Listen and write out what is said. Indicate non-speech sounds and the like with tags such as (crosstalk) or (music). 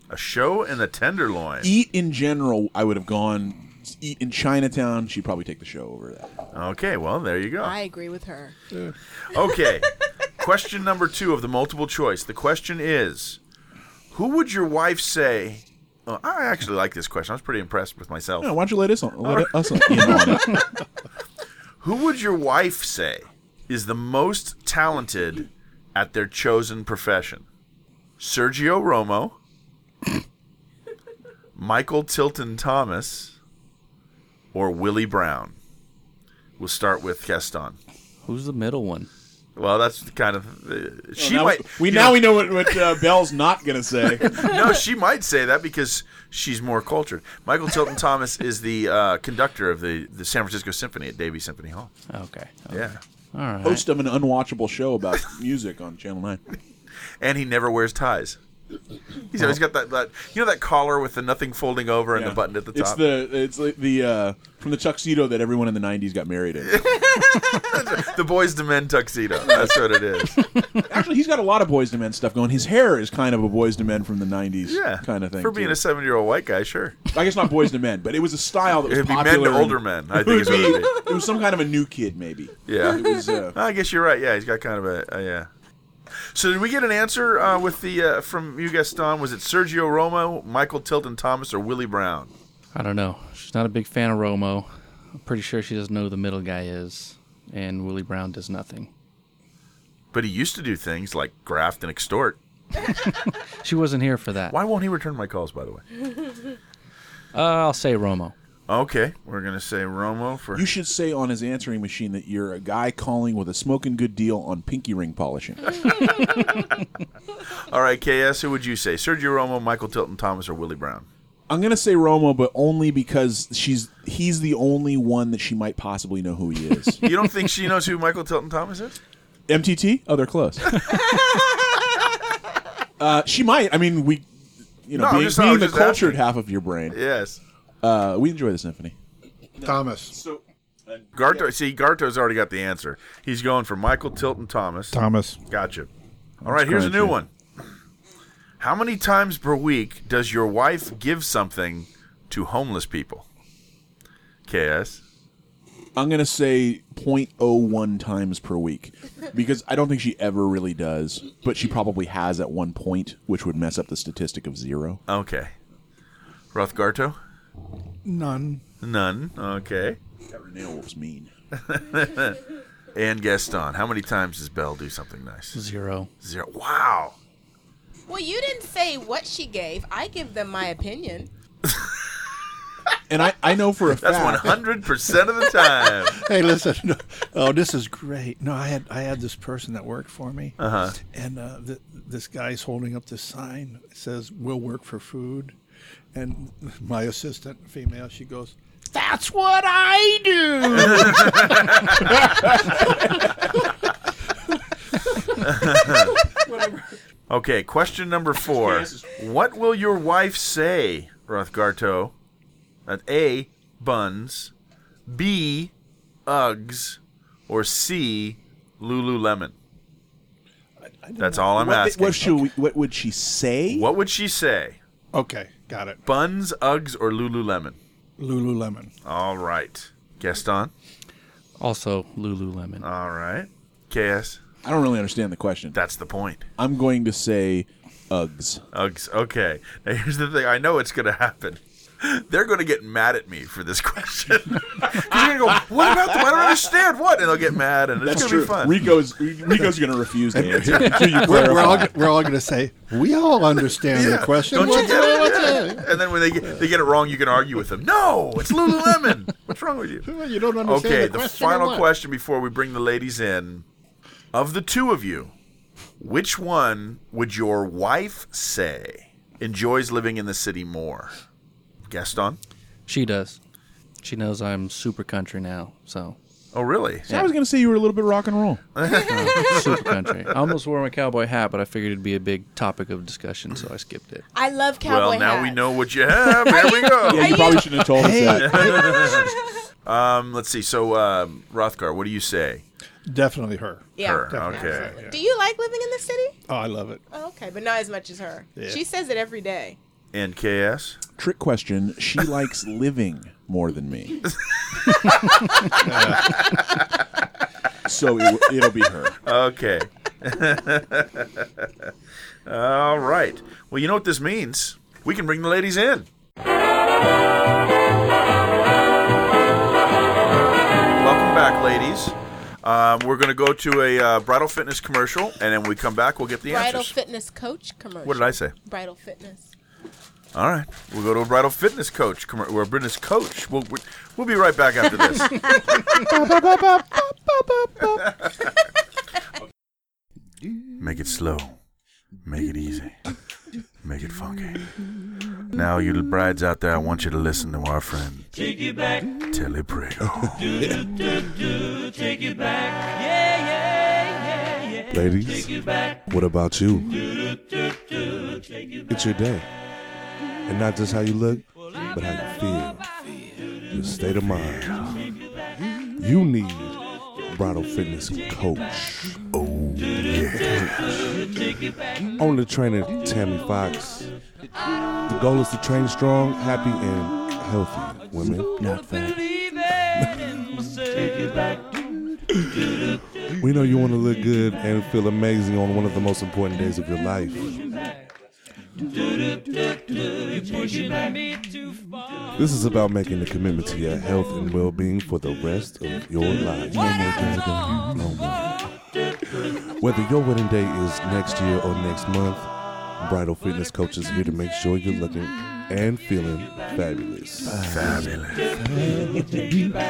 A show in the Tenderloin. Eat in general, I would have gone. Eat in Chinatown. She'd probably take the show over that. Okay, well, there you I go. agree with her. Okay. question number two of the multiple choice. The question is Who would your wife say? Oh, I actually like this question. I was pretty impressed with myself. Yeah, why don't you let us on? Let us on- in on (laughs) it. Who would your wife say is the most talented at their chosen profession? Sergio Romo, Michael Tilton Thomas, or Willie Brown? We'll start with Gaston. Who's the middle one? Well, that's the kind of uh, she Now might. we you now we know what, what uh, Bell's not going to say. (laughs) no, she might say that because she's more cultured. Michael Tilton Thomas is the uh, conductor of the, the San Francisco Symphony at Davie Symphony Hall. Okay. Yeah, All right. Host of an unwatchable show about music on Channel Nine. and he never wears ties. He's always got that, that you know that collar with the nothing folding over and Yeah. the button at the top. It's the it's like the uh, from the tuxedo that everyone in the '90s got married in. (laughs) the boys to men tuxedo. That's what it is. Actually, he's got a lot of boys to men stuff going. His hair is kind of a boys to men from the '90s Yeah, kind of thing. for being too. a seven year old white guy. Sure, I guess not boys to men, but it was a style that was it'd be men popular. to in- older men. I think is what it, it'd would be- (laughs) it was some kind of a new kid, maybe. be. (laughs) Yeah, It was. Uh, I guess you're right. Yeah, he's got kind of a uh, yeah. So did we get an answer uh, with the uh, from you Gaston? Was it Sergio Romo, Michael Tilton Thomas, or Willie Brown? (laughs) I don't know. She's not a big fan of Romo. I'm pretty sure she doesn't know who the middle guy is, and Willie Brown does nothing. But he used to do things like graft and extort. She wasn't here for that. Why won't he return my calls, by the way? Uh, I'll say Romo. Okay, we're going to say Romo for. You should say on his answering machine that you're a guy calling with a smoking good deal on pinky ring polishing. (laughs) All right, KS, who would you say? Sergio Romo, Michael Tilton Thomas, or Willie Brown? I'm gonna say Romo, but only because she's he's the only one that she might possibly know who he is. You don't think she knows who Michael Tilton Thomas is? MTT? Oh, they're (laughs) close. uh, she might. I mean, we, you know, No, I'm being, just- I was being the just cultured asking. half of your brain, Yes. uh, we enjoy the symphony. (laughs) Thomas. Garto, see, Garto's already got the answer. He's going for Michael Tilton Thomas. Thomas. Gotcha. All right, here's a new correct, yeah. one. How many times per week does your wife give something to homeless people? KS. I'm gonna say 0.01 times per week because I don't think she ever really does, but she probably has at one point, which would mess up the statistic of zero. Okay. Roth Garto? None. None. Okay. That nail wolf's mean. (laughs) And Gaston, how many times does Belle do something nice? Zero. Zero. Wow. Well, you didn't say what she gave. I give them my opinion. And I, I know for a That's fact. 100% of the time. (laughs) Hey, listen. no- Oh, this is great. No, I had I had this person that worked for me, uh-huh. and uh, th- this guy's holding up this sign. It says, "We'll work for food," and my assistant, female, she goes, (laughs) "That's what I (laughs) do." Okay, question number (laughs) four. What will your wife say, Rothgarto? That A, buns, B, Uggs, or C, Lululemon? That's all I'm what, asking. what should we, what would she say? What would she say? okay, got it. Buns, Uggs, or Lululemon? Lululemon. All right. Gaston? Also Lululemon. All right. KS? I don't really understand the question. That's the point. I'm going to say Uggs. Uggs. Okay. Now here's the thing. I know it's going to happen. They're going to get mad at me for this (laughs) question. 'Cause You're going to go, what about them? I don't understand. What? And they'll get mad, and it's going to be fun. Rico's Rico's going to refuse to (laughs) answer until you We're, we're all clarify. we're all going to say we all understand Yeah. the question. Don't you What's- get it? what's Yeah. And then when they get, they get it wrong, you can argue with them. No, it's Lululemon. What's wrong with you? You don't understand Okay, the the, question. or final what? question before we bring the ladies in. Of the two of you, which one would your wife say enjoys living in the city more? Gaston? She does. She knows I'm super country now, so Oh, really? I was going to say you were a little bit rock and roll. (laughs) super country. I almost wore my cowboy hat, but I figured it'd be a big topic of discussion, so I skipped it. I love cowboy Well, now hats. we know what you have. There we go. Yeah, you probably shouldn't have told us that. (laughs) Um, let's see. So, um, Rothgar, what do you say? Definitely her. Yeah. Her. Definitely. Okay. Yeah. Do you like living in the city? Oh, I love it. Oh, okay, but not as much as her. Yeah. She says it every day. (laughs) And KS? Trick question. She likes living more than (laughs) me. so it, it'll be her. Okay. (laughs) All right. Well, you know what this means. We can bring the ladies in. Welcome back, ladies. Um, we're going to go to a uh, bridal fitness commercial, and then when we come back, we'll get the Bridal answers. fitness coach commercial. what did I say? Bridal fitness. All right, we'll go to a bridal fitness coach. Come on, we're a business coach. We'll, we'll- we'll be right back after this. (laughs) Make it slow. Make it easy. Make it funky. Now, you little brides out there, I want you to listen to our friend. Take it back. Teleprego. Ladies, what about you? It's your day. And not just how you look, but how you feel. Your state of mind. You need Bridal Fitness Coach. Oh, yeah. Only trainer Tammy Fox. The goal is to train strong, happy, and healthy women. Not fat. We know you want to look good and feel amazing on one of the most important days of your life. This is about making a commitment to your health and well being for the rest of your life. Whether your wedding day is next year or next month, Bridal Fitness Coach is here to make sure you're looking and feeling fabulous.